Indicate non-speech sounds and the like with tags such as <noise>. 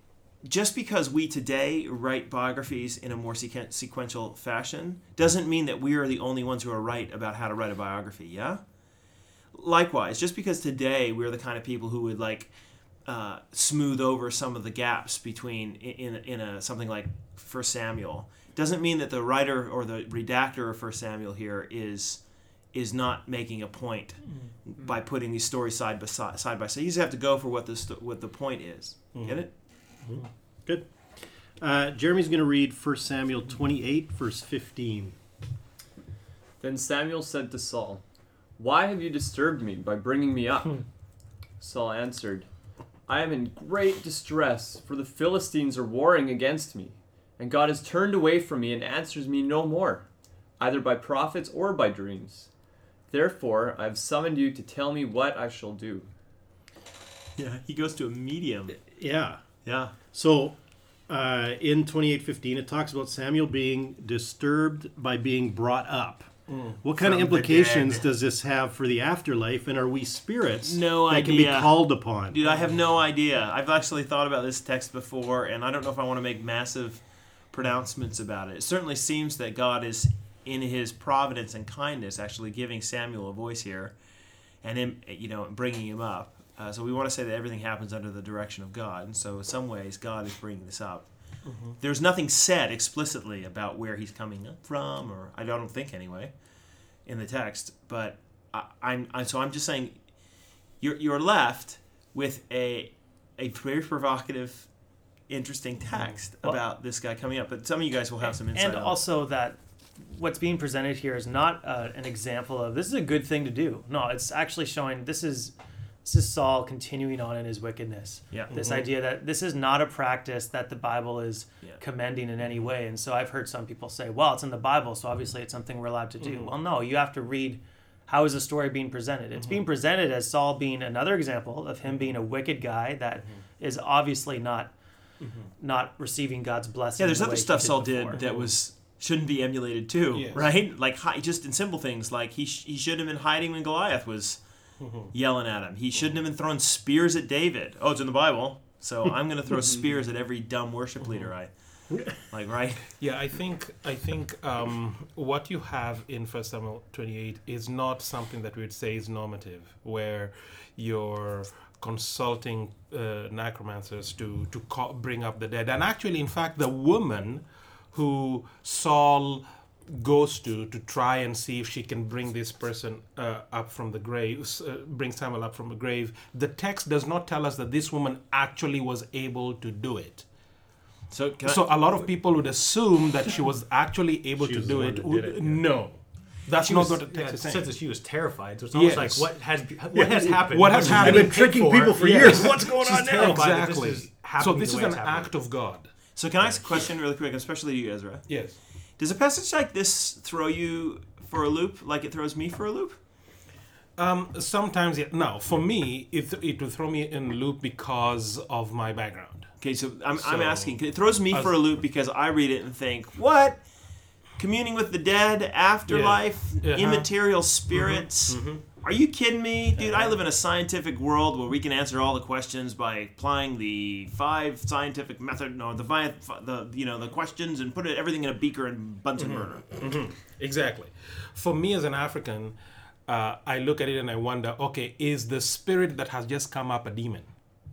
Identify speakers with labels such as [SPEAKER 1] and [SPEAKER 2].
[SPEAKER 1] Just because we today write biographies in a more sequen- sequential fashion doesn't mean that we are the only ones who are right about how to write a biography, yeah? Likewise, just because today we're the kind of people who would like uh, smooth over some of the gaps between in in a something like First Samuel doesn't mean that the writer or the redactor of First Samuel here is is not making a point by putting these stories side by side. Side by side, you just have to go for what the sto- what the point is. Get it?
[SPEAKER 2] Good. Uh, Jeremy's going to read 1 Samuel 28, verse 15.
[SPEAKER 3] Then Samuel said to Saul, Why have you disturbed me by bringing me up? Saul answered, I am in great distress, for the Philistines are warring against me, and God has turned away from me and answers me no more, either by prophets or by dreams. Therefore, I have summoned you to tell me what I shall do.
[SPEAKER 1] Yeah. He goes to a medium.
[SPEAKER 2] Yeah.
[SPEAKER 1] Yeah.
[SPEAKER 2] So uh, in 28:15, it talks about Samuel being disturbed by being brought up. What kind of
[SPEAKER 1] From
[SPEAKER 2] implications does this have for the afterlife, and are we spirits
[SPEAKER 1] No
[SPEAKER 2] that can be called upon?
[SPEAKER 1] Dude, I have no idea. I've actually thought about this text before, and I don't know if I want to make massive pronouncements about it. It certainly seems that God is, in His providence and kindness, actually giving Samuel a voice here, and him, you know, bringing him up. Uh, so we want to say that everything happens under the direction of God, and so in some ways God is bringing this up. There's nothing said explicitly about where he's coming from, or I don't think anyway, in the text. But I, I'm, I, so I'm just saying, you're you're left with a a very provocative, interesting text
[SPEAKER 4] Well-
[SPEAKER 1] about this guy coming up. But some of you guys will have some insight.
[SPEAKER 4] and
[SPEAKER 1] it.
[SPEAKER 4] also that what's being presented here is not uh, an example of this is a good thing to do. No, it's actually showing this is this is Saul continuing on in his wickedness.
[SPEAKER 1] yeah,
[SPEAKER 4] This mm-hmm. idea that this is not a practice that the Bible is
[SPEAKER 1] Yeah.
[SPEAKER 4] commending in any way. And so I've heard some people say, well, it's in the Bible, so obviously it's something we're allowed to do. Mm-hmm. Well, no, you have to read how is the story being presented. It's being mm-hmm. presented as Saul being another example of him being a wicked guy that is obviously not not receiving God's blessing.
[SPEAKER 1] yeah. There's
[SPEAKER 4] the
[SPEAKER 1] other
[SPEAKER 4] way he
[SPEAKER 1] stuff Saul did that was shouldn't be emulated too,
[SPEAKER 5] Yes.
[SPEAKER 1] right? Like just in simple things, like he sh- he should have been hiding when Goliath was <laughs> yelling at him. He shouldn't have been throwing spears at David. Oh, it's in the Bible, so I'm going to throw <laughs> spears at every dumb worship leader I <laughs> like, right?
[SPEAKER 5] Yeah, I think I think um, what you have in First Samuel 28 is not something that we would say is normative, where you're consulting uh, necromancers to to call, bring up the dead. And actually, in fact, the woman who Saul goes to to try and see if she can bring this person uh, up from the grave, uh, bring Samuel up from the grave. The text does not tell us that this woman actually was able to do it.
[SPEAKER 1] So, can
[SPEAKER 5] So a lot of people would assume that she was actually able to do it.
[SPEAKER 2] it, yeah.
[SPEAKER 5] No, That's
[SPEAKER 6] She
[SPEAKER 5] not
[SPEAKER 6] was,
[SPEAKER 5] what the
[SPEAKER 6] yeah,
[SPEAKER 5] text saying.
[SPEAKER 6] says that she was terrified. So it's almost
[SPEAKER 5] Yes.
[SPEAKER 6] like what has what has happened?
[SPEAKER 5] What has happened?
[SPEAKER 6] been
[SPEAKER 5] I've been
[SPEAKER 2] tricking
[SPEAKER 6] for
[SPEAKER 2] people for
[SPEAKER 6] Yeah.
[SPEAKER 2] years. What's going
[SPEAKER 6] She's
[SPEAKER 2] on now?
[SPEAKER 5] Exactly.
[SPEAKER 6] This is
[SPEAKER 5] so this is an act of God.
[SPEAKER 1] So can I ask a question really quick, especially to you, Ezra?
[SPEAKER 5] Yes.
[SPEAKER 1] Does a passage like this throw you for a loop, like it throws me for a loop?
[SPEAKER 5] Um, sometimes, yeah. No, for me, it, it will throw me in loop because of my background.
[SPEAKER 1] Okay, so I'm, I'm asking. It throws me
[SPEAKER 5] As-
[SPEAKER 1] for a loop because I read it and think, what? Communing with the dead, afterlife,
[SPEAKER 5] Uh-huh.
[SPEAKER 1] immaterial spirits. Are you kidding me, dude? I uh-huh. live in a scientific world where we can answer all the questions by applying the five scientific method, no, the five, the you know the questions, and put it, everything in a beaker and Bunsen burner. Mm-hmm. Mm-hmm.
[SPEAKER 5] Exactly. For me as an African, uh, I look at it and I wonder, okay, is the spirit that has just come up a demon?